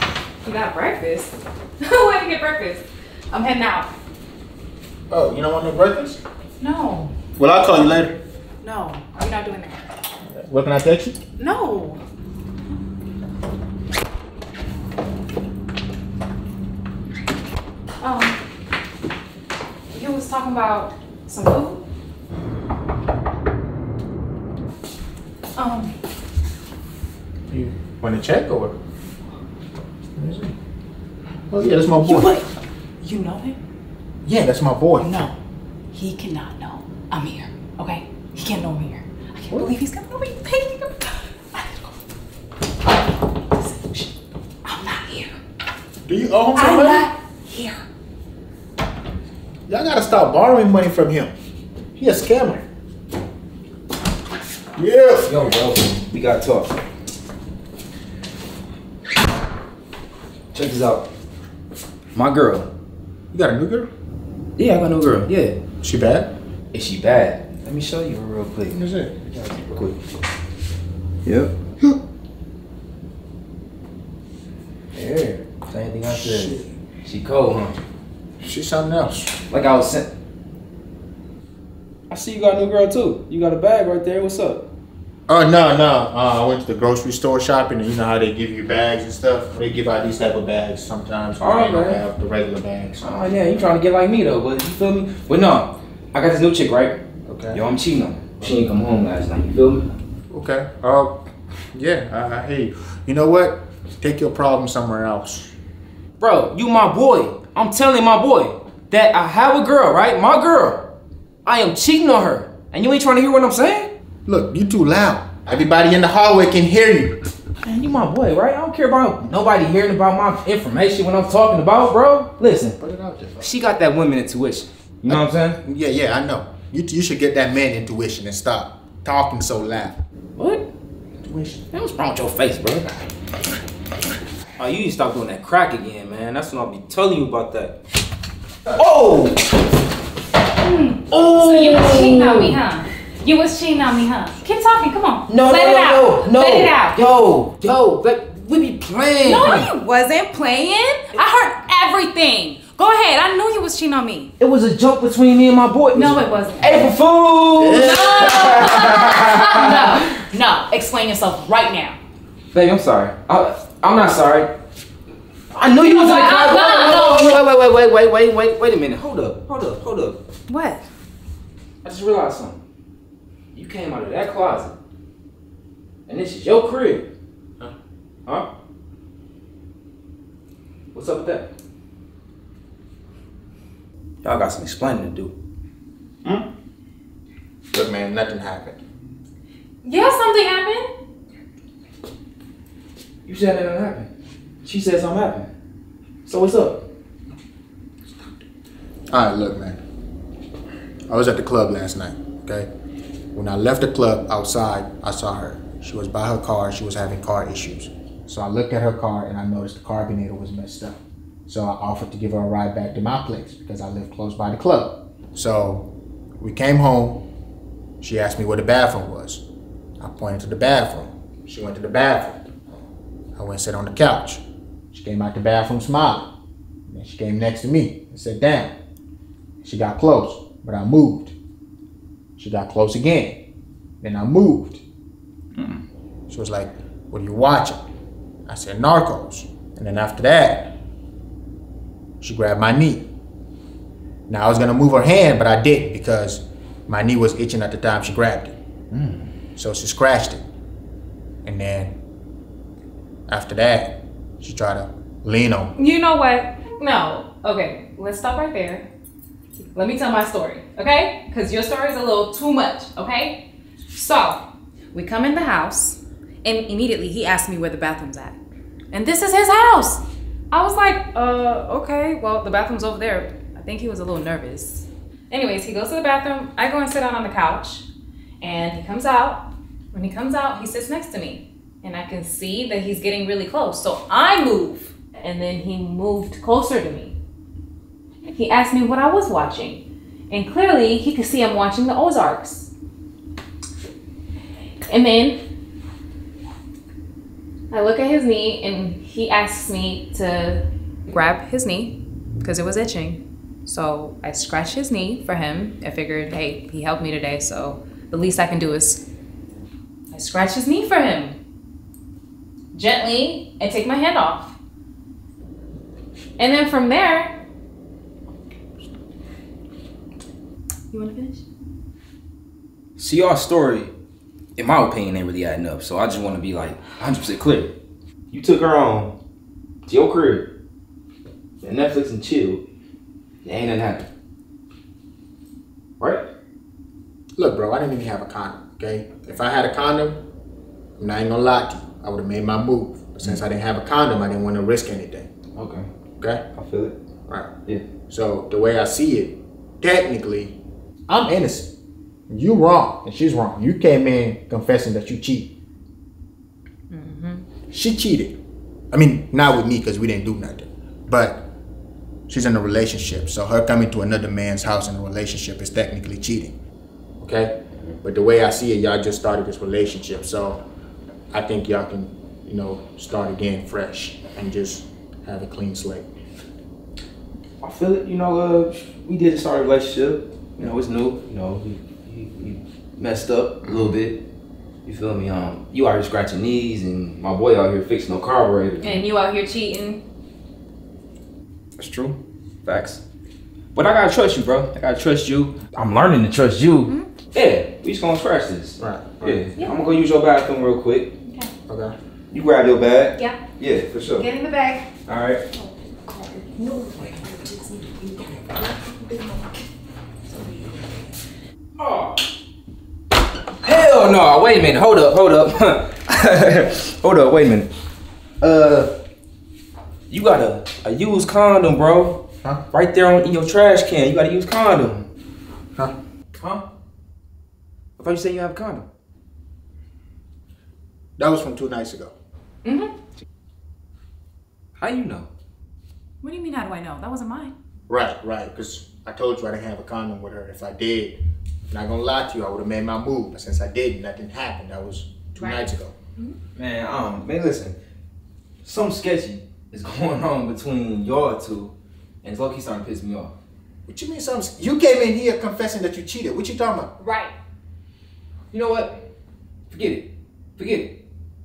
You got breakfast? Why did you get breakfast? I'm heading out. Oh, you don't want no breakfast? No, Well, I'll call you later. no, you're not doing that. What can I text you? No. Um, you was talking about some food. Um, You want to check or? Let me. Oh yeah, that's my boy. what? You know him? Yeah, that's my boy. No, he cannot know I'm here. Okay, he can't know I'm here. I can't believe he's coming over here. Paying him. I need to go. Listen, shh. I'm not here. Do you owe him some I'm money? not here. Y'all gotta stop borrowing money from him. He a scammer. Yeah. Yo, bro, we gotta talk. Check this out. My girl. You got a new girl? Yeah, I got no girl. Yeah. She bad? Is she bad? Let me show you her real quick. What is it? Real quick. Yep. There. Same thing I said. She cold, huh? She's something else. Like I was saying. I see you got a new girl too. You got a bag right there. What's up? Oh no, no. Uh, I went to the grocery store shopping, and you know how they give you bags and stuff. They give out these type of bags sometimes. All right, they don't man. have the regular bags. Oh yeah, you trying to get like me though, but you feel me? But no, I got this new chick, right? Okay. Yo, I'm cheating on her. She didn't come home last night. You feel me? Okay. Uh, yeah. I, I hear you. You know what? Take your problem somewhere else. Bro, you my boy. I'm telling my boy that I have a girl, right? My girl. I am cheating on her. And you ain't trying to hear what I'm saying? Look, you too loud. Everybody in the hallway can hear you. Man, you my boy, right? I don't care about nobody hearing about my information when I'm talking about, bro. Listen, Put it out there. she got that women intuition. You know what I'm saying? Yeah, yeah, I know. You, you should get that man intuition and stop talking so loud. What? Intuition. Man, what's wrong with your face, bro? Oh, you need to stop doing that crack again, man. That's what I'll be telling you about that. Oh! Oh! So you was cheating on me, huh? You was cheating on me, huh? Keep talking. Come on. No, Let no, it no, out. no, no. Let it out. Yo, yo, like, we be playing. No, you wasn't playing. I heard everything. Go ahead. I knew you was cheating on me. It was a joke between me and my boy. No, it wasn't. April Fool! no, no. No. Explain yourself right now. Baby, I'm sorry. I, I'm not sorry. I knew you was in the No, car. Uh, no, uh, Wait, wait, wait, wait, wait, wait, wait, wait a minute. Hold up, hold up, hold up. What? I just realized something. You came out of that closet, and this is your crib. Huh? Huh? What's up with that? Y'all got some explaining to do. Hmm? Look, man, nothing happened. Yeah, something happened. You said that didn't happen. She said something happened. So what's up? All right, look, man. I was at the club last night, okay? When I left the club outside, I saw her. She was by her car. She was having car issues. So I looked at her car and I noticed the carbonator was messed up. So I offered to give her a ride back to my place because I live close by the club. So we came home. She asked me where the bathroom was. I pointed to the bathroom. She went to the bathroom. I went and sat on the couch. She came out the bathroom smiling. Then she came next to me and sat down. She got close, but I moved. She got close again. Then I moved. Hmm. She was like, What are you watching? I said, Narcos. And then after that, she grabbed my knee. Now I was gonna move her hand, but I didn't because my knee was itching at the time she grabbed it. Hmm. So she scratched it. And then after that, she tried to lean on. You know what? No. Okay, let's stop right there. Let me tell my story, okay? Because your story is a little too much, okay? So, we come in the house, and immediately he asked me where the bathroom's at. And this is his house. I was like, uh, okay, well, the bathroom's over there. I think he was a little nervous. Anyways, he goes to the bathroom. I go and sit down on the couch, and he comes out. When he comes out, he sits next to me, and I can see that he's getting really close. So I move, and then he moved closer to me. He asked me what I was watching, and clearly he could see I'm watching the Ozarks. And then I look at his knee and he asks me to grab his knee because it was itching. So I scratched his knee for him. I figured, hey, he helped me today, so the least I can do is I scratch his knee for him gently and take my hand off. And then from there, you want to finish? See, your story, in my opinion, ain't really adding up. So I just want to be like 100% clear. You took her on to your crib, and Netflix and chill. There ain't nothing happened. Right? Look, bro, I didn't even have a condom. Okay, if I had a condom, I'm not even gonna lie to you, I would have made my move. But since I didn't have a condom, I didn't want to risk anything. Okay. Okay, I feel it. right. Yeah. So the way I see it, technically, I'm innocent. You wrong, and she's wrong. You came in confessing that you cheat. She cheated. I mean, not with me because we didn't do nothing, but she's in a relationship. So her coming to another man's house in a relationship is technically cheating. Okay, but the way I see it, y'all just started this relationship, so I think y'all can, you know, start again fresh and just have a clean slate. I feel it. You know, uh, we did start a relationship. You know, it's new. You know, we, we, we messed up a little bit. You feel me? Um, you out here scratching knees, and my boy out here fixing no carburetor. And you out here cheating. That's true. Facts. But I gotta trust you, bro. I gotta trust you. I'm learning to trust you. Yeah, we just gonna scratch this. Right. Yeah. I'm gonna go use your bathroom real quick. Okay. Okay. You grab your bag. Yeah. Yeah, for sure. Get in the bag. All right. Oh. Hell no! Wait a minute. Hold up. Hold up. hold up. Wait a minute. Uh, you got a, a used condom, bro. Huh? Right there on, in your trash can. You got a used condom. Huh? Huh? I thought you said you have a condom. That was from two nights ago. Mm-hmm. How you know? What do you mean, how do I know? That wasn't mine. Right, right. Because I told you I didn't have a condom with her. If I did, not gonna lie to you, I would have made my move. But since I didn't, nothing happened. That was two Right. nights ago. Man, um, man, listen. Something sketchy is going on between y'all two, and it's low-key starting to piss me off. What you mean something? You came in here confessing that you cheated. What you talking about? Right. You know what? Forget it. Forget it.